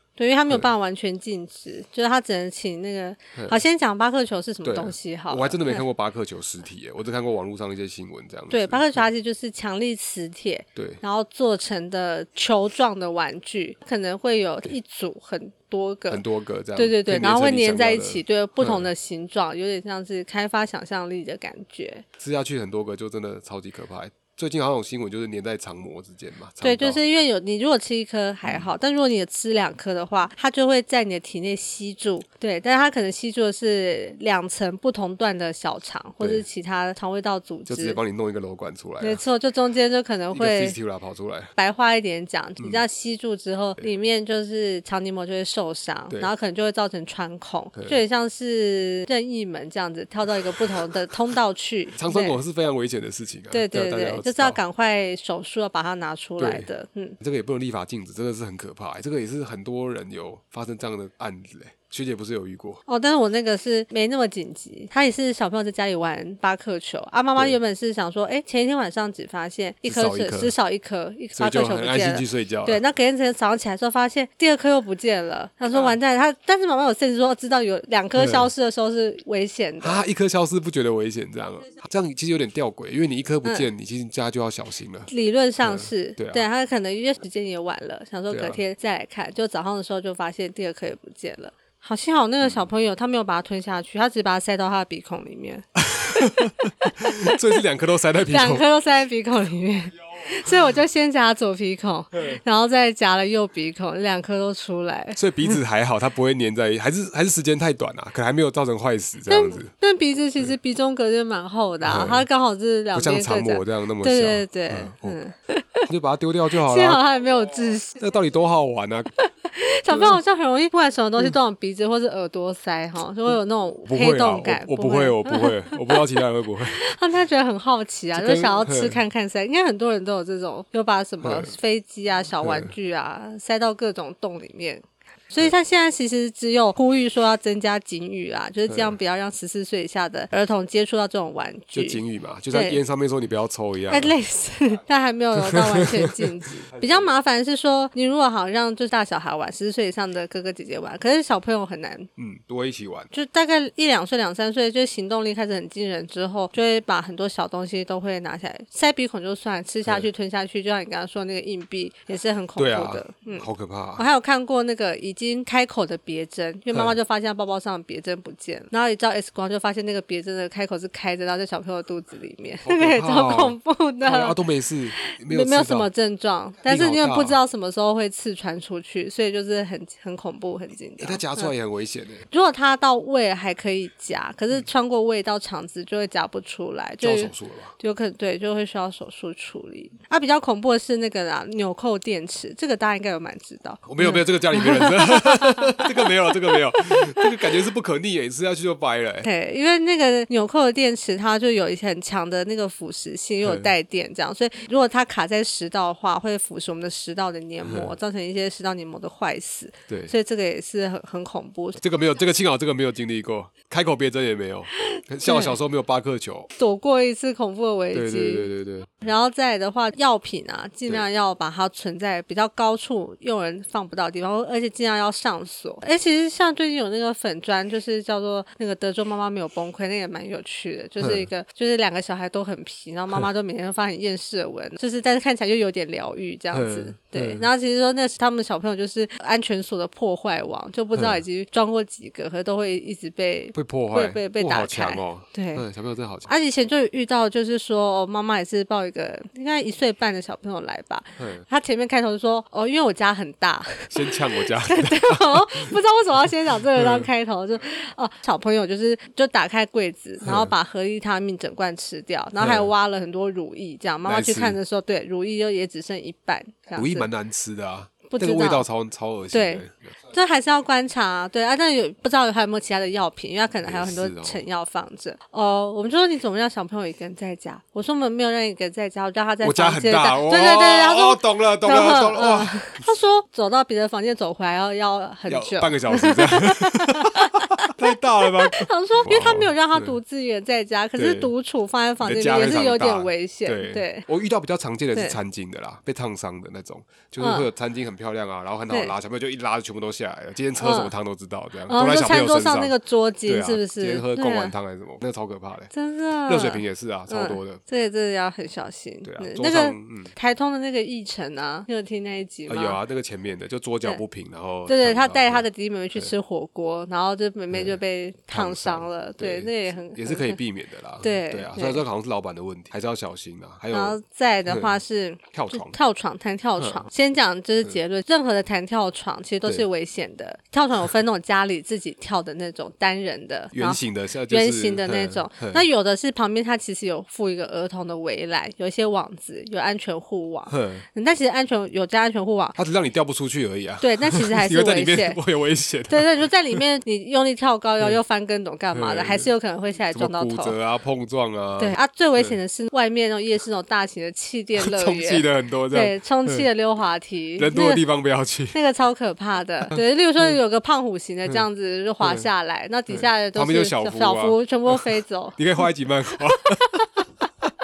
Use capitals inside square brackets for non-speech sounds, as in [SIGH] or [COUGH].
对，因为他嗯没有办法完全禁止，就是他只能请那个。好，先讲巴克球是什么对，啊东西好了。我还真的没看嗯。过巴克球实体耶，我只看过网络上一些新闻这样子。对，巴克球它其实就是强力磁铁，对然后做成的球状的玩具，可能会有一组很多个。很多个这样，对对可对，以然后成会你粘想在要一的嗯起，，对，不同的形状，有点像是开发想象力的感觉。吃下去很多个就真的超级可怕。最近好像有新闻就是粘在肠膜之间嘛，对，肠就道是因为有你如果吃一颗还嗯好，但如果你吃两颗的话，它就会在你的体内吸住。对，但是它可能吸住的是两层不同段的小肠，或者是对其他肠胃道组就直接织。帮你弄一个瘘管出来啊，没错，就中间就可能一个嗯会 fistula 跑出来，白话一点讲，你这样吸住之后，里面就是肠黏膜就会受伤，对然后可能就会造成穿孔，对就很像是任意门这样子跳到一个不同的通道 [LAUGHS] 去。肠穿孔是非常危险的事情啊。对对大对家对，知就是要道赶快手术要把它拿出来对的。嗯，这个也不能立法禁止，真的是很可怕、欸。这个也是很多人有发生这样的案子、欸，学姐不是有遇过？哦，但是我那个是没那么紧急，他也是小朋友在家里玩巴克球啊。妈妈对原本是想说，哎，前一天晚上只发现一只颗少一是颗只少一颗，一所巴以克就球很不安见心了去。睡觉了。对，那隔天早上起来的时候，发现第二颗又不见了。他说完蛋，他但是妈妈有限制说，知道有两颗嗯对消失的时候是危险的。啊，一颗消失不觉得危险，这样啊，这样其实有点吊诡，因为你一颗不嗯见，你其实家就要小心了。理论上嗯是，对啊他可能因为时间也晚了，想说对隔啊天再来看，就早上的时候就发现第二颗也不见了。好幸好那个嗯小朋友他没有把它吞下去，他只把它塞到他的鼻孔里面，所以是两颗都 [LAUGHS] 塞在鼻两孔颗，都塞在鼻孔里 [LAUGHS] 面，所以我就先夹左鼻孔，然后再夹了右鼻孔，两颗都出来。所以鼻子还好，它不会粘在，还是还是时间太短啊，可能还没有造成坏死这样子，但鼻子其实鼻中隔就蛮厚的、啊，嗯它刚好是两不像边长各夹模。这样那么小。对对对，哦嗯，哦 [LAUGHS] 你就把它丢掉就好幸好了。啊他也没有窒息。那到底多好嗯玩啊！小朋友好像很容易，不管什么东西都往鼻子或是耳朵塞哈，就会有那种不黑会啊，洞我感。我不会，我不会，我不知道其他人会不会。他们他觉得很好奇啊，这就跟想要吃嗯看看塞。应该很多人都有这种，就把什么嗯飞机啊、小玩具啊塞到各种洞里面。所以他现在其实只有呼吁说要增加警语啦，就是尽量不要让十四岁以下的儿童接触到这种玩就具。警语嘛，就像对烟上面说你不要抽一样啊哎，。类似，但还没有到完全禁 [LAUGHS] 止。比较麻烦是说，你如果好让就是大小孩玩，十四岁以上的哥哥姐姐玩，可是小朋友很难嗯，多一起玩。就大概一两岁、两三岁，就行动力开始很惊人之后，就会把很多小东西都会拿起来塞鼻孔就算，吃下去、吞下去，就像你刚刚说那个硬币也是很恐对怖啊的。，嗯，好可怕我 [LAUGHS] 啊。还有看过那个已经开口的别针，因为妈妈嗯就发现她包包上的别针不见了，然后一照 X 光就发现那个别针的开口是开着，然后在小朋友肚子里面，好 [LAUGHS] 那可个也怕超哦恐怖的。[LAUGHS] 啊，都没事，没有没有吃什到么症状，但是好因为大不哦知道什么时候会刺穿出去，所以就是很很恐怖、很紧欸张。它夹出来也很危险的，如果它到胃还可以夹，可是穿过胃到肠子就会夹不出来，嗯就就要手术了吧？有可能对，就会需要手术处理。啊，比较恐怖的是那个啦，纽扣电池，这个大家应该有蛮知道。我没有没有，这个家里没有 [LAUGHS] 人， [LAUGHS] 这个没有，这个没有，这个感觉是不可逆诶，吃下去就掰了欸。对，因为那个纽扣的电池，它就有一些很强的那个腐蚀性，又有嗯带电这样，所以如果它卡在食道的话，会腐蚀我们的食道的黏膜，造成一些食道黏膜的坏死，嗯对，所以这个也是很很恐怖。这个没有，这个幸好这个没有经历过，开口别针也没 [LAUGHS] 有，像我小时候没有巴克球。躲过一次恐怖的危机，对对对对对，然后再来的话，药品啊，尽量要把它存在比较高处，用人放不到的地方，而且尽量要上锁。哎，其实像最近有那个粉砖，就是叫做那个德州妈妈没有崩溃，那也蛮有趣的，就是一嗯个就是两个小孩都很皮，然后妈妈都每天都发很厌世的文，就是但是看起来又有点疗愈这样子嗯。对嗯，然后其实说那是他们小朋友就是安全锁的破坏网，就不知道已经装过几个，可是都会一直被会破坏，被被被哇打好强开哦。对嗯，小朋友真的好强。啊，以前就有遇到，就是说，哦妈妈也是抱一个应该一岁半的小朋友来吧。嗯，他前面开头就说：“哦，因为我家很大， [LAUGHS] 先呛我家， [LAUGHS] 然后不知道为什么要先讲这个当开头，就哦，小朋友就是就打开柜子，然后把合力他命整罐吃掉，然后还嗯挖了很多乳液，这样妈妈去 Nice 看的时候，对，乳液就也只剩一半，这样五一子蛮难吃的啊，不那知个味道道超超恶心的。这还是要观察、啊，对啊，但有不知道还有没有其他的药品，因为他可能还有很多也是哦成药放着。哦、我们就说你怎么让小朋友一个人在家？我说我们没有让你一个人在家，我让他在我家房很间大，待哦对对对，他说、哦，懂了，懂了，懂了，嗯哇，他说走到别的房间走回来要要很要久。半个小 [LAUGHS] 时这样，太大了吧？他说，因为他没有让他对独自一个人在家，可是对独处放在 [LAUGHS] 房你间里面也的家非是常有大点危险。对，对，我遇到比较常见的对是餐巾的啦，被烫伤的那种，就是嗯会有餐巾很漂亮啊，然后很好拉，小朋友就一拉就全部都下来了。今天喝什么汤都知道，这样嗯然都后就在小朋餐友桌身上那个桌对巾啊，是不今是？天喝对贡丸啊，汤还是什么，那个超可怕的，真的热水瓶也是啊，超多的嗯。，这个真的要很小心。对啊嗯桌那个上嗯台通的那个议程啊，你有听那一集啊吗？有啊，那个前面的就桌脚不平，然后对对，烫到他带他的弟弟妹妹去吃火锅，然后这妹妹就被烫烫伤了。对，那也很也是可以。很避免的啦。对对啊，对虽然说好像是老板的问题，还是要小心啊。还然后有再的嗯话是跳就床，嗯跳床、弹跳床。先讲就是结论，任何的弹跳床其实都是对危险的。跳床有分那种家里自己跳的那种单人的，然圆后形的，像就是圆形的那种嗯，那有的是旁边它其实有附一个儿童的围栏，有一些网子，有安全护网。嗯嗯嗯但其实安全有加安全护网， [LAUGHS] 他只让你掉不出去而已啊。对，但其实还是因为在里 [LAUGHS] 危面险。会有危险啊。对对，就在里面，你用力跳高腰又翻跟斗干嘛的，嗯还是有可能会下来什撞到么骨头。折啊、碰撞啊，对，啊，最危险的是外面那种夜市那种大型的气 [LAUGHS] 垫乐充气园，的很多这样，对，充气的溜滑梯，人多的地方不要去。那个超可怕 [LAUGHS] 的，对，例如嗯说有个胖虎型的这样子就滑下来，那底下的都旁边是就小夫啊。夫，全部都飞走 [LAUGHS] 你可以画一集漫画。